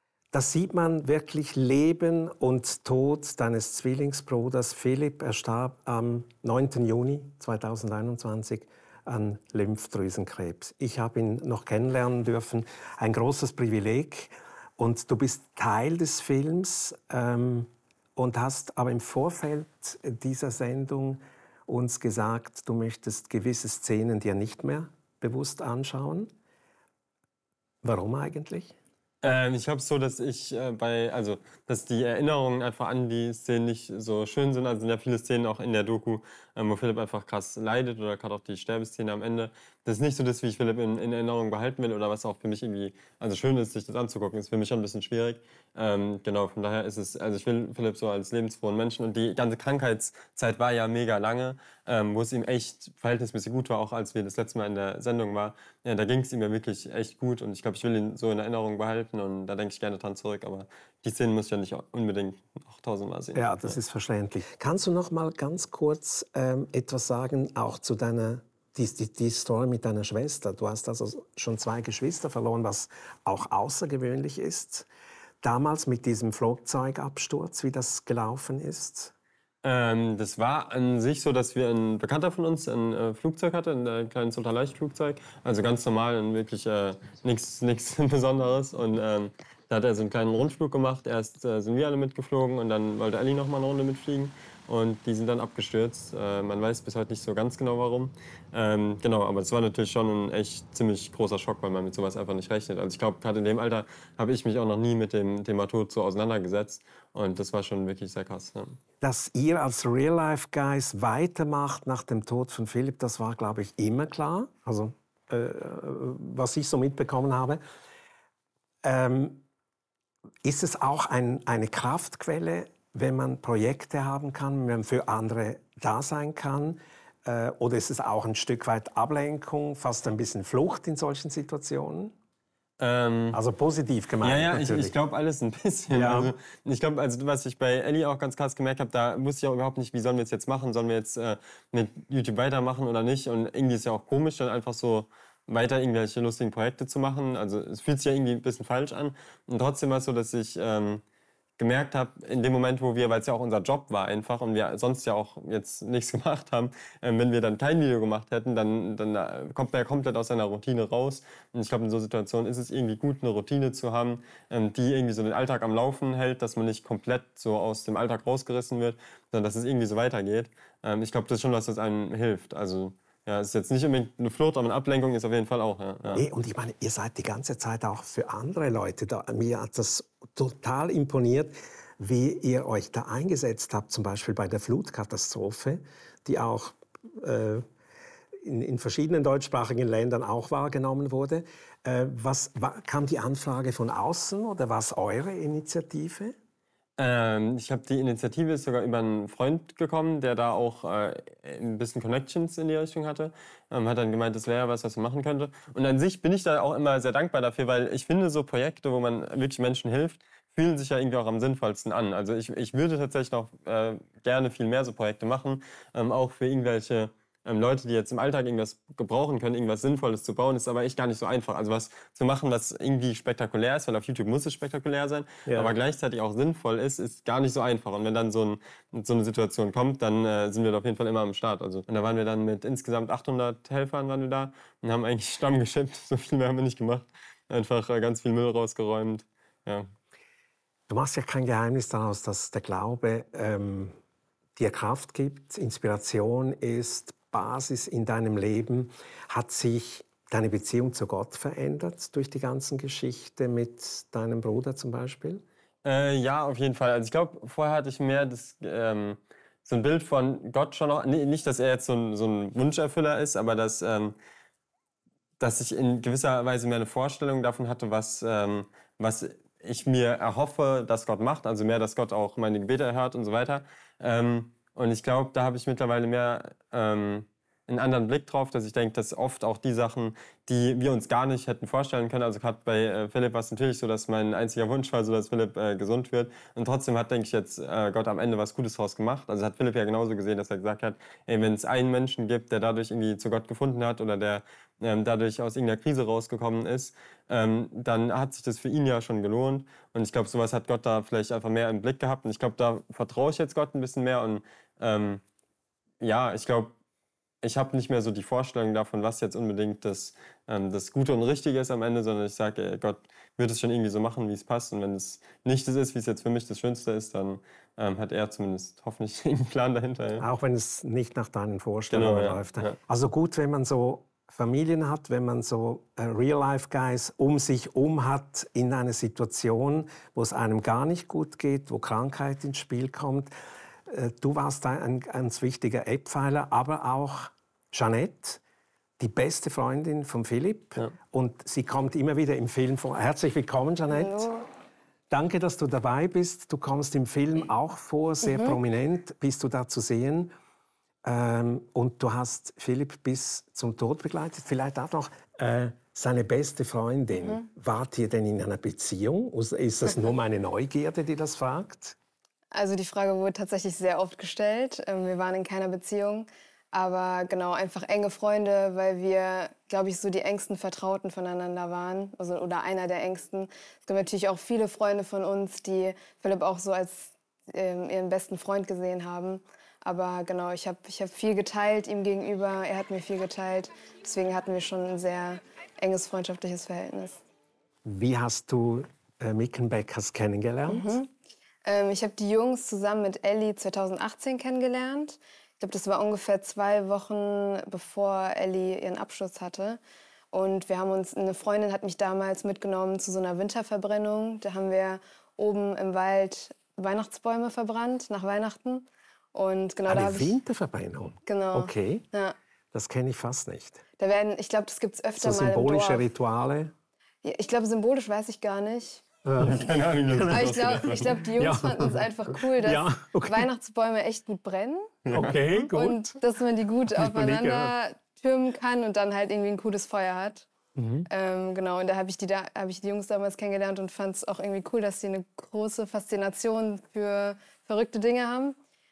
da sieht man wirklich Leben und Tod deines Zwillingsbruders Philipp. Er starb am 9. Juni 2021 an Lymphdrüsenkrebs. Ich habe ihn noch kennenlernen dürfen. Ein großes Privileg. Und du bist Teil des Films ähm, und hast aber im Vorfeld dieser Sendung uns gesagt, du möchtest gewisse Szenen dir nicht mehr bewusst anschauen. Warum eigentlich? Ähm, ich glaube so, dass ich äh, bei, also, dass die Erinnerungen einfach an die Szenen nicht so schön sind. Also sind ja viele Szenen auch in der Doku, ähm, wo Philipp einfach krass leidet oder gerade auch die Sterbeszene am Ende. Das ist nicht so das, wie ich Philipp in, in, Erinnerung behalten will oder was auch für mich irgendwie, also schön ist, sich das anzugucken, ist für mich schon ein bisschen schwierig. Ähm, genau, von daher ist es, also ich will Philipp so als lebensfrohen Menschen und die ganze Krankheitszeit war ja mega lange, ähm, wo es ihm echt verhältnismäßig gut war, auch als wir das letzte Mal in der Sendung waren. Ja, da ging es ihm ja wirklich echt gut und ich glaube, ich will ihn so in Erinnerung behalten und da denke ich gerne dran zurück, aber die Szenen muss ich ja nicht unbedingt noch tausendmal sehen. Ja, das ja. ist verständlich. Kannst du noch mal ganz kurz ähm, etwas sagen, auch zu deiner die, die, die, Story mit deiner Schwester. Du hast also schon zwei Geschwister verloren, was auch außergewöhnlich ist. Damals mit diesem Flugzeugabsturz, wie das gelaufen ist? Ähm, das war an sich so, dass wir ein Bekannter von uns ein äh, Flugzeug hatte, ein äh, kleines Unterleichtflugzeug. Also ganz normal und wirklich äh, nichts Besonderes. Und ähm, da hat er so einen kleinen Rundflug gemacht. Erst äh, sind wir alle mitgeflogen und dann wollte Ellie noch mal eine Runde mitfliegen und die sind dann abgestürzt. Äh, man weiß bis heute nicht so ganz genau warum. Ähm, genau, aber es war natürlich schon ein echt ziemlich großer Schock, weil man mit sowas einfach nicht rechnet. Also ich glaube, gerade in dem Alter habe ich mich auch noch nie mit dem Thema Tod so auseinandergesetzt und das war schon wirklich sehr krass. Ja. Dass ihr als Real-Life-Guys weitermacht nach dem Tod von Philipp, das war, glaube ich, immer klar. Also, äh, was ich so mitbekommen habe. Ähm, ist es auch ein, eine Kraftquelle wenn man Projekte haben kann, wenn man für andere da sein kann? Äh, oder ist es auch ein Stück weit Ablenkung, fast ein bisschen Flucht in solchen Situationen? Ähm, also positiv gemeint. Ja, ja, natürlich. ich, ich glaube alles ein bisschen. Ja. Also, ich glaube, also was ich bei Ellie auch ganz krass gemerkt habe, da wusste ich auch überhaupt nicht, wie sollen wir es jetzt machen? Sollen wir jetzt äh, mit YouTube weitermachen oder nicht? Und irgendwie ist es ja auch komisch, dann einfach so weiter irgendwelche lustigen Projekte zu machen. Also es fühlt sich ja irgendwie ein bisschen falsch an. Und trotzdem war es so, dass ich ähm, gemerkt habe, in dem Moment, wo wir, weil es ja auch unser Job war einfach und wir sonst ja auch jetzt nichts gemacht haben, äh, wenn wir dann kein Video gemacht hätten, dann, dann äh, kommt man ja komplett aus seiner Routine raus. Und ich glaube, in so Situationen ist es irgendwie gut, eine Routine zu haben, ähm, die irgendwie so den Alltag am Laufen hält, dass man nicht komplett so aus dem Alltag rausgerissen wird, sondern dass es irgendwie so weitergeht. Ähm, ich glaube, das ist schon was, das einem hilft. Also ja, ist jetzt nicht unbedingt eine Flucht, aber eine Ablenkung ist auf jeden Fall auch. Ja. ja. Nee, und ich meine, ihr seid die ganze Zeit auch für andere Leute da. Mir hat das total imponiert, wie ihr euch da eingesetzt habt, zum Beispiel bei der Flutkatastrophe, die auch äh, in, in, verschiedenen deutschsprachigen Ländern auch wahrgenommen wurde. Äh, was, war, kam die Anfrage von außen oder war es eure Initiative? Ähm, ich glaube, die Initiative sogar über einen Freund gekommen, der da auch äh, ein bisschen Connections in die Richtung hatte. Ähm, hat dann gemeint, das wäre ja was, was man machen könnte. Und an sich bin ich da auch immer sehr dankbar dafür, weil ich finde, so Projekte, wo man wirklich Menschen hilft, fühlen sich ja irgendwie auch am sinnvollsten an. Also ich, ich würde tatsächlich noch äh, gerne viel mehr so Projekte machen, ähm, auch für irgendwelche ähm, Leute, die jetzt im Alltag irgendwas gebrauchen können, irgendwas Sinnvolles zu bauen, ist aber echt gar nicht so einfach. Also was zu machen, was irgendwie spektakulär ist, weil auf YouTube muss es spektakulär sein, ja. aber gleichzeitig auch sinnvoll ist, ist gar nicht so einfach. Und wenn dann so, ein, so eine Situation kommt, dann äh, sind wir da auf jeden Fall immer am Start. Also, und da waren wir dann mit insgesamt 800 Helfern waren wir da und haben eigentlich Stamm geschippt. So viel mehr haben wir nicht gemacht. Einfach äh, ganz viel Müll rausgeräumt. Ja. Du machst ja kein Geheimnis daraus, dass der Glaube ähm, dir Kraft gibt, Inspiration ist, Basis in deinem Leben? Hat sich deine Beziehung zu Gott verändert durch die ganzen Geschichte mit deinem Bruder zum Beispiel? Äh, ja, auf jeden Fall. Also ich glaube, vorher hatte ich mehr das, ähm, so ein Bild von Gott schon noch, nicht, dass er jetzt so ein, so ein Wunscherfüller ist, aber dass, ähm, dass ich in gewisser Weise mehr eine Vorstellung davon hatte, was, ähm, was ich mir erhoffe, dass Gott macht, also mehr, dass Gott auch meine Gebete erhört und so weiter. Ähm, und ich glaube, da habe ich mittlerweile mehr ähm, einen anderen Blick drauf, dass ich denke, dass oft auch die Sachen, die wir uns gar nicht hätten vorstellen können, also gerade bei äh, Philipp war es natürlich so, dass mein einziger Wunsch war, so dass Philipp äh, gesund wird. Und trotzdem hat, denke ich, jetzt äh, Gott am Ende was Gutes draus gemacht. Also hat Philipp ja genauso gesehen, dass er gesagt hat, wenn es einen Menschen gibt, der dadurch irgendwie zu Gott gefunden hat oder der ähm, dadurch aus irgendeiner Krise rausgekommen ist, ähm, dann hat sich das für ihn ja schon gelohnt. Und ich glaube, sowas hat Gott da vielleicht einfach mehr im Blick gehabt. Und ich glaube, da vertraue ich jetzt Gott ein bisschen mehr. Und ähm, ja, ich glaube, ich habe nicht mehr so die Vorstellung davon, was jetzt unbedingt das, ähm, das Gute und Richtige ist am Ende, sondern ich sage, Gott wird es schon irgendwie so machen, wie es passt. Und wenn es nicht das ist, wie es jetzt für mich das Schönste ist, dann ähm, hat er zumindest hoffentlich einen Plan dahinter. Ja. Auch wenn es nicht nach deinen Vorstellungen genau, läuft. Ja. Also gut, wenn man so Familien hat, wenn man so äh, Real-Life-Guys um sich um hat in einer Situation, wo es einem gar nicht gut geht, wo Krankheit ins Spiel kommt. Äh, du warst ein ganz wichtiger Eckpfeiler, aber auch Jeanette, die beste Freundin von Philipp. Ja. Und sie kommt immer wieder im Film vor. Herzlich willkommen, Jeanette. Hallo. Danke, dass du dabei bist. Du kommst im Film auch vor, sehr mhm. prominent bist du da zu sehen. Ähm, und du hast Philipp bis zum Tod begleitet. Vielleicht auch noch äh, seine beste Freundin. Mhm. Wart ihr denn in einer Beziehung? Ist das nur meine Neugierde, die das fragt? Also die Frage wurde tatsächlich sehr oft gestellt. Ähm, wir waren in keiner Beziehung. Aber genau, einfach enge Freunde, weil wir, glaube ich, so die engsten Vertrauten voneinander waren. Also, oder einer der engsten. Es gibt natürlich auch viele Freunde von uns, die Philipp auch so als ähm, ihren besten Freund gesehen haben. Aber genau, ich habe ich hab viel geteilt ihm gegenüber, er hat mir viel geteilt. Deswegen hatten wir schon ein sehr enges freundschaftliches Verhältnis. Wie hast du äh, Mickenbeckers kennengelernt? Mhm. Ähm, ich habe die Jungs zusammen mit Ellie 2018 kennengelernt. Ich glaube, das war ungefähr zwei Wochen, bevor Ellie ihren Abschluss hatte. Und wir haben uns, eine Freundin hat mich damals mitgenommen zu so einer Winterverbrennung. Da haben wir oben im Wald Weihnachtsbäume verbrannt nach Weihnachten. Und genau Eine da habe ich Winterverbrennung. Genau. Okay. Ja. Das kenne ich fast nicht. Da werden, ich glaube, das gibt es öfter so mal. Symbolische Rituale. Ich glaube, symbolisch weiß ich gar nicht. Keine Ahnung. Aber ich glaube, glaub, die Jungs ja. fanden es einfach cool, dass ja, okay. Weihnachtsbäume echt gut brennen. Okay, gut. Und dass man die gut aufeinander türmen kann und dann halt irgendwie ein cooles Feuer hat. Mhm. Ähm, genau, und da habe ich, die hab ich die Jungs damals kennengelernt und fand es auch irgendwie cool, dass sie eine große Faszination für verrückte Dinge haben.